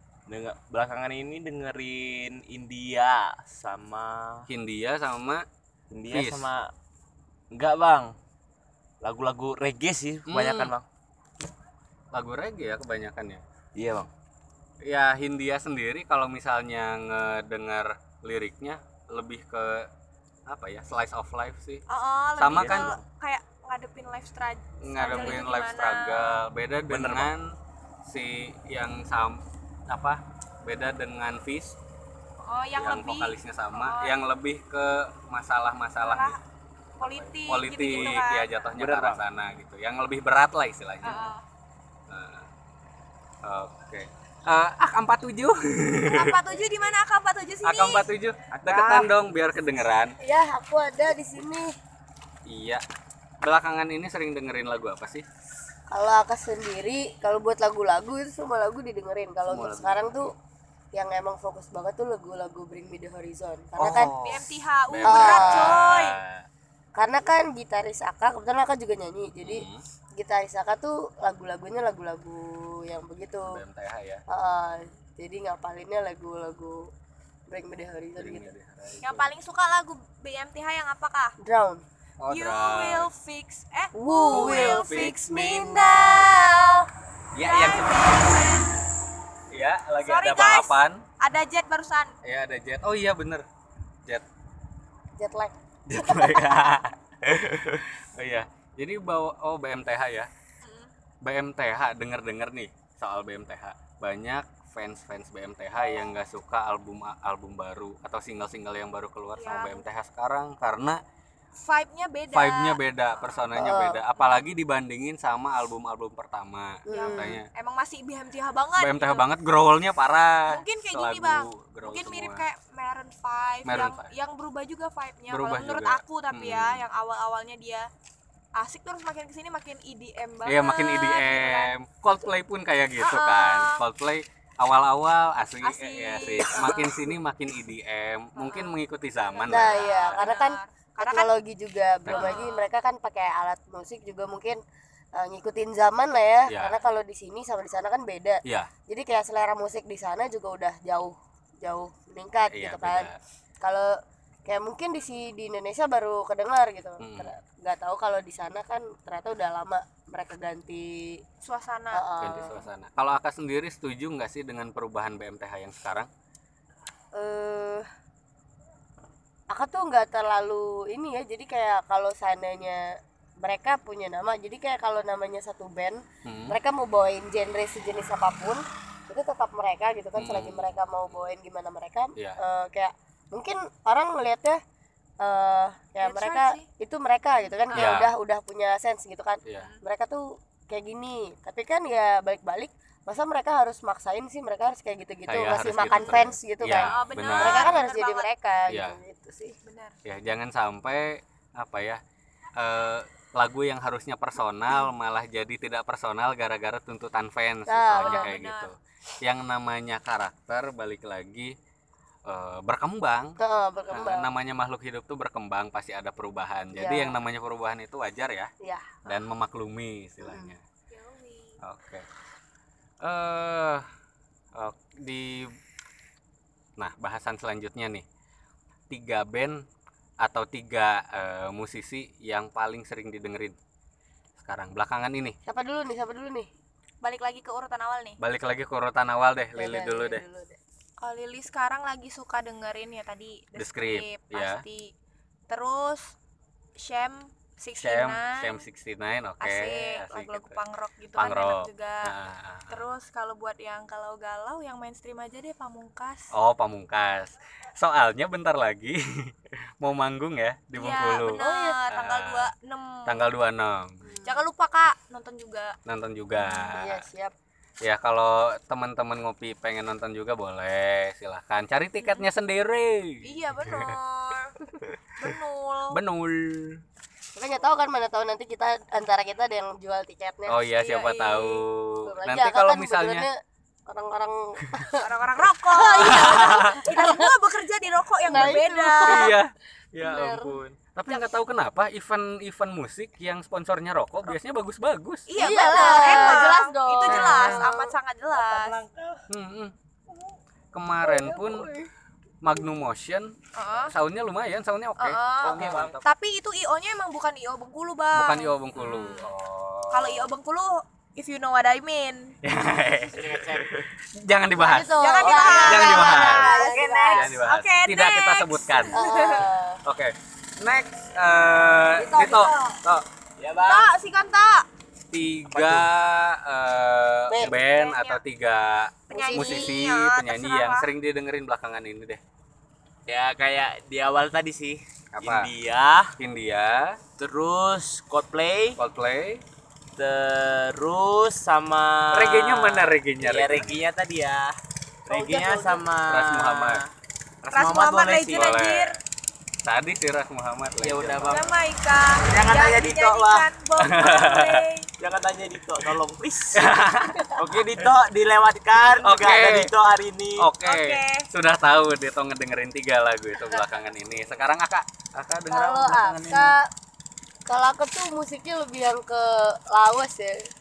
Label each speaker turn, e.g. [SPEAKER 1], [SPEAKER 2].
[SPEAKER 1] Dengar belakangan ini dengerin India sama
[SPEAKER 2] Hindia sama
[SPEAKER 1] India
[SPEAKER 2] Fizz.
[SPEAKER 1] sama enggak bang lagu-lagu reggae sih kebanyakan
[SPEAKER 2] Hmm.
[SPEAKER 1] bang
[SPEAKER 2] lagu reggae ya kebanyakan ya.
[SPEAKER 1] iya bang
[SPEAKER 2] Ya Hindia sendiri kalau misalnya ngedengar liriknya lebih ke apa ya slice of life sih
[SPEAKER 3] Oh, oh, lebih
[SPEAKER 2] Sama
[SPEAKER 3] ke
[SPEAKER 2] kan?
[SPEAKER 3] kayak ngadepin life struggle.
[SPEAKER 2] ngadepin life
[SPEAKER 3] gimana.
[SPEAKER 2] struggle beda
[SPEAKER 1] Bener,
[SPEAKER 2] dengan si yang sam apa beda dengan Fish
[SPEAKER 3] Oh, yang,
[SPEAKER 2] yang,
[SPEAKER 3] lebih
[SPEAKER 2] vokalisnya sama
[SPEAKER 3] oh,
[SPEAKER 2] yang lebih ke masalah-masalah
[SPEAKER 3] masalah politik,
[SPEAKER 2] politik
[SPEAKER 3] gitu-gitu kan.
[SPEAKER 2] ya jatuhnya ke arah
[SPEAKER 1] Bang.
[SPEAKER 2] sana gitu yang lebih berat lah istilahnya
[SPEAKER 3] Oh, oh.
[SPEAKER 2] Nah, oke Eh, AK47
[SPEAKER 3] AK47 di mana AK47 sini?
[SPEAKER 2] AK47 deketan dong biar kedengeran
[SPEAKER 4] Ya, aku ada di sini.
[SPEAKER 2] iya belakangan ini sering dengerin lagu apa sih
[SPEAKER 4] Kalau aku sendiri, kalau buat lagu-lagu itu semua lagu didengerin. Kalau untuk
[SPEAKER 2] lagu.
[SPEAKER 4] sekarang tuh yang emang fokus banget tuh lagu-lagu Bring Me The Horizon. Karena kan
[SPEAKER 3] BMTH, uh,
[SPEAKER 2] BMTH.
[SPEAKER 3] berat coy.
[SPEAKER 4] karena kan gitaris Aka, kebetulan Aka juga nyanyi. Jadi
[SPEAKER 2] Hmm,
[SPEAKER 4] gitaris Aka tuh lagu-lagunya lagu-lagu yang begitu.
[SPEAKER 2] BMTH ya
[SPEAKER 4] Heeh, jadi ngapalinnya lagu-lagu Bring Me The Horizon gitu.
[SPEAKER 2] ya
[SPEAKER 3] Yang paling suka lagu BMTH yang apakah?
[SPEAKER 4] Drown.
[SPEAKER 2] Oh,
[SPEAKER 3] you
[SPEAKER 2] drum.
[SPEAKER 3] will fix eh
[SPEAKER 4] Who
[SPEAKER 3] will
[SPEAKER 2] fix me
[SPEAKER 3] now?
[SPEAKER 2] ya yang ya lagi
[SPEAKER 3] Sorry,
[SPEAKER 2] ada
[SPEAKER 3] guys.
[SPEAKER 2] balapan
[SPEAKER 3] Ada jet barusan.
[SPEAKER 2] ya ada jet oh iya bener jet
[SPEAKER 4] Jet lag.
[SPEAKER 2] jet oh iya jadi bawa oh BMTH ya BMTH denger denger nih soal BMTH banyak fans fans BMTH yang nggak suka album album baru atau single single yang baru keluar sama
[SPEAKER 3] Ya.
[SPEAKER 2] BMTH sekarang karena
[SPEAKER 3] Vibe-nya beda.
[SPEAKER 2] vibe-nya beda personanya
[SPEAKER 4] Oh.
[SPEAKER 2] beda apalagi dibandingin sama album album pertama
[SPEAKER 3] Yang
[SPEAKER 2] katanya
[SPEAKER 3] emang masih BMTH banget.
[SPEAKER 2] BMTH
[SPEAKER 3] gitu.
[SPEAKER 2] banget growlnya parah
[SPEAKER 3] Mungkin kayak
[SPEAKER 2] Selagu
[SPEAKER 3] gini bang. Mungkin mirip
[SPEAKER 2] semua.
[SPEAKER 3] kayak Maroon 5
[SPEAKER 2] Maroon
[SPEAKER 3] yang
[SPEAKER 2] 5.
[SPEAKER 3] yang berubah juga vibe-nya.
[SPEAKER 2] Berubah
[SPEAKER 3] menurut
[SPEAKER 2] juga.
[SPEAKER 3] aku tapi
[SPEAKER 2] Hmm.
[SPEAKER 3] ya yang awal-awalnya dia asik terus makin ke sini makin EDM banget.
[SPEAKER 2] Iya makin
[SPEAKER 3] gitu kan.
[SPEAKER 2] EDM. Coldplay pun kayak gitu
[SPEAKER 3] Ah,
[SPEAKER 2] kan. Coldplay awal-awal asik,
[SPEAKER 3] Asik.
[SPEAKER 2] eh, asik. Makin sini makin EDM. Mungkin mengikuti zaman
[SPEAKER 4] Nah,
[SPEAKER 2] lah.
[SPEAKER 4] iya, karena kan.
[SPEAKER 3] Karena kan
[SPEAKER 4] teknologi juga belum lagi mereka kan pakai alat musik juga mungkin uh, ngikutin zaman lah ya.
[SPEAKER 2] Iya.
[SPEAKER 4] Karena kalau di sini sama di sana kan beda.
[SPEAKER 2] Iya,
[SPEAKER 4] Jadi kayak selera musik di sana juga udah jauh jauh meningkat
[SPEAKER 2] iya
[SPEAKER 4] gitu kan. Kalau kayak mungkin di si di Indonesia baru kedengar gitu.
[SPEAKER 2] Hmm.
[SPEAKER 4] Nggak tahu kalau di sana kan ternyata udah lama mereka ganti
[SPEAKER 3] suasana.
[SPEAKER 4] uh,
[SPEAKER 2] Ganti suasana. Kalau Aka sendiri setuju nggak sih dengan perubahan BMTH yang sekarang?
[SPEAKER 4] eh aku tuh nggak terlalu ini ya jadi kayak kalau seandainya mereka punya nama jadi kayak kalau namanya satu band
[SPEAKER 2] Hmm.
[SPEAKER 4] mereka mau bawain genre sejenis apa pun itu tetap mereka gitu kan
[SPEAKER 2] Hmm.
[SPEAKER 4] selagi mereka mau bawain gimana mereka
[SPEAKER 2] Iya.
[SPEAKER 4] eh, kayak mungkin orang ngelihatnya eh ya
[SPEAKER 3] That's
[SPEAKER 4] mereka
[SPEAKER 3] right
[SPEAKER 4] itu mereka gitu kan kayak
[SPEAKER 2] Iya.
[SPEAKER 4] udah udah punya sense gitu kan
[SPEAKER 2] Iya.
[SPEAKER 4] mereka tuh kayak gini tapi kan ya balik-balik masa mereka harus maksain sih mereka harus kayak gitu-gitu ngasih
[SPEAKER 2] harus
[SPEAKER 4] makan
[SPEAKER 2] gitu
[SPEAKER 4] fans gitu
[SPEAKER 2] Iya,
[SPEAKER 4] kan
[SPEAKER 3] Oh, benar.
[SPEAKER 2] benar.
[SPEAKER 4] mereka kan harus jadi
[SPEAKER 3] banget.
[SPEAKER 4] mereka
[SPEAKER 2] Iya.
[SPEAKER 4] gitu, gitu sih
[SPEAKER 3] Benar.
[SPEAKER 2] Ya, jangan sampai apa ya? eh, lagu yang harusnya personal malah jadi tidak personal gara-gara tuntutan fans
[SPEAKER 4] Nah,
[SPEAKER 2] misalnya
[SPEAKER 3] benar,
[SPEAKER 2] kayak
[SPEAKER 3] benar.
[SPEAKER 2] gitu. Yang namanya karakter balik lagi eh, berkembang
[SPEAKER 4] Heeh,
[SPEAKER 2] Nah,
[SPEAKER 4] berkembang
[SPEAKER 2] namanya makhluk hidup tuh berkembang pasti ada perubahan. Jadi
[SPEAKER 4] Ya.
[SPEAKER 2] yang namanya perubahan itu wajar ya
[SPEAKER 4] ya
[SPEAKER 2] dan memaklumi istilahnya.
[SPEAKER 3] Yoi.
[SPEAKER 2] Oke. Eh ok, di Nah, bahasan selanjutnya nih. Tiga band atau tiga eh, musisi yang paling sering didengerin sekarang belakangan ini.
[SPEAKER 4] siapa dulu nih siapa dulu nih
[SPEAKER 3] Balik lagi ke urutan awal nih.
[SPEAKER 2] Balik lagi ke urutan awal deh, Lili
[SPEAKER 4] Ya,
[SPEAKER 2] dulu
[SPEAKER 4] Lili
[SPEAKER 2] deh.
[SPEAKER 3] Kalau Lili sekarang lagi suka dengerin ya tadi
[SPEAKER 2] The Script, ya.
[SPEAKER 3] pasti. Terus Sham 69
[SPEAKER 2] Sham, Sham 69, oke.
[SPEAKER 3] asik,
[SPEAKER 2] asik
[SPEAKER 3] lagu-lagu
[SPEAKER 2] gitu.
[SPEAKER 3] punk rock gitu
[SPEAKER 2] Punk
[SPEAKER 3] kan enak
[SPEAKER 2] rock.
[SPEAKER 3] juga.
[SPEAKER 2] Nah,
[SPEAKER 3] Terus kalau buat yang kalau galau yang mainstream aja deh Pamungkas.
[SPEAKER 2] Oh, Pamungkas. Soalnya bentar lagi mau manggung ya di
[SPEAKER 3] Iya,
[SPEAKER 2] Bengkulu.
[SPEAKER 3] benar,
[SPEAKER 4] Oh, iya.
[SPEAKER 3] tanggal
[SPEAKER 2] Ah,
[SPEAKER 3] 26.
[SPEAKER 2] Tanggal 26.
[SPEAKER 3] Jangan lupa Kak, nonton juga.
[SPEAKER 2] Nonton juga.
[SPEAKER 4] iya siap
[SPEAKER 2] Ya kalau teman-teman ngopi pengen nonton juga boleh, silahkan cari tiketnya sendiri.
[SPEAKER 3] Iya benar. Benul.
[SPEAKER 2] Benul.
[SPEAKER 4] kita nggak tahu kan mana tahu nanti kita antara kita ada yang jual tiketnya
[SPEAKER 2] Oh iya
[SPEAKER 3] Iya,
[SPEAKER 2] siapa
[SPEAKER 3] iya.
[SPEAKER 2] tahu.
[SPEAKER 4] Belum lagi
[SPEAKER 2] Nanti
[SPEAKER 4] Aka
[SPEAKER 2] kalau
[SPEAKER 4] kan
[SPEAKER 2] misalnya
[SPEAKER 4] orang-orang
[SPEAKER 3] orang-orang rokok kita semua bekerja di rokok yang
[SPEAKER 4] Nah, itu.
[SPEAKER 3] berbeda
[SPEAKER 2] iya ya
[SPEAKER 4] Bener.
[SPEAKER 2] ampun tapi nggak tahu kenapa event-event musik yang sponsornya rokok biasanya bagus-bagus
[SPEAKER 3] iya
[SPEAKER 4] Iyalah,
[SPEAKER 3] emang
[SPEAKER 4] jelas dong.
[SPEAKER 3] itu jelas
[SPEAKER 2] Emang.
[SPEAKER 3] amat sangat jelas
[SPEAKER 2] Hmm, hmm. kemarin pun Magnum Motion
[SPEAKER 3] Heeh.
[SPEAKER 2] soundnya lumayan soundnya oke
[SPEAKER 3] Heeh.
[SPEAKER 2] Soundnya
[SPEAKER 1] Oke,
[SPEAKER 2] mantap.
[SPEAKER 3] tapi itu io nya emang bukan io Bengkulu bang
[SPEAKER 2] bukan IO Bengkulu oh.
[SPEAKER 3] kalau io Bengkulu if you know what I mean
[SPEAKER 2] jangan dibahas
[SPEAKER 4] Gitu.
[SPEAKER 3] Jangan
[SPEAKER 4] Oh,
[SPEAKER 3] dibahas.
[SPEAKER 2] Jangan dibahas.
[SPEAKER 4] jangan
[SPEAKER 3] Oke,
[SPEAKER 4] dibahas.
[SPEAKER 2] jangan dibahas
[SPEAKER 3] Oke,
[SPEAKER 2] tidak kita
[SPEAKER 3] next.
[SPEAKER 2] sebutkan
[SPEAKER 4] Eh,
[SPEAKER 2] oke next eh
[SPEAKER 4] Dito,
[SPEAKER 2] Dito,
[SPEAKER 1] ya bang.
[SPEAKER 3] tak si kanta
[SPEAKER 2] tiga eh,
[SPEAKER 4] Band.
[SPEAKER 2] band atau tiga
[SPEAKER 3] Penyanyi,
[SPEAKER 2] musisi
[SPEAKER 3] ya,
[SPEAKER 2] penyanyi
[SPEAKER 3] terserah
[SPEAKER 2] yang sering didengerin belakangan ini deh.
[SPEAKER 1] Ya kayak di awal tadi sih.
[SPEAKER 2] Apa?
[SPEAKER 1] India.
[SPEAKER 2] India.
[SPEAKER 1] Terus Coldplay.
[SPEAKER 2] Coldplay.
[SPEAKER 1] Terus sama
[SPEAKER 2] reggae-nya mana reggae-nya
[SPEAKER 1] ya reggae-nya? tadi ya. Reggae-nya
[SPEAKER 4] udah.
[SPEAKER 1] sama
[SPEAKER 2] Ras Muhammad.
[SPEAKER 1] Ras,
[SPEAKER 3] Ras Muhammad
[SPEAKER 1] boleh sih.
[SPEAKER 3] legend anjir
[SPEAKER 2] tadi si Ras Muhammad
[SPEAKER 1] Ya udah, Bang.
[SPEAKER 3] Jamaika
[SPEAKER 1] Jangan
[SPEAKER 3] yang
[SPEAKER 1] tanya Dito,
[SPEAKER 3] Marley.
[SPEAKER 1] jangan tanya Dito tolong please oke Dito dilewatkan
[SPEAKER 2] Oke.
[SPEAKER 1] ada Dito hari ini
[SPEAKER 2] Oke,
[SPEAKER 3] Oke.
[SPEAKER 2] sudah tahu Dito ngedengerin tiga lagu itu belakangan ini. Sekarang Aka, Aka denger
[SPEAKER 4] kalau? Aka kalau aku tuh musiknya lebih yang ke lawas ya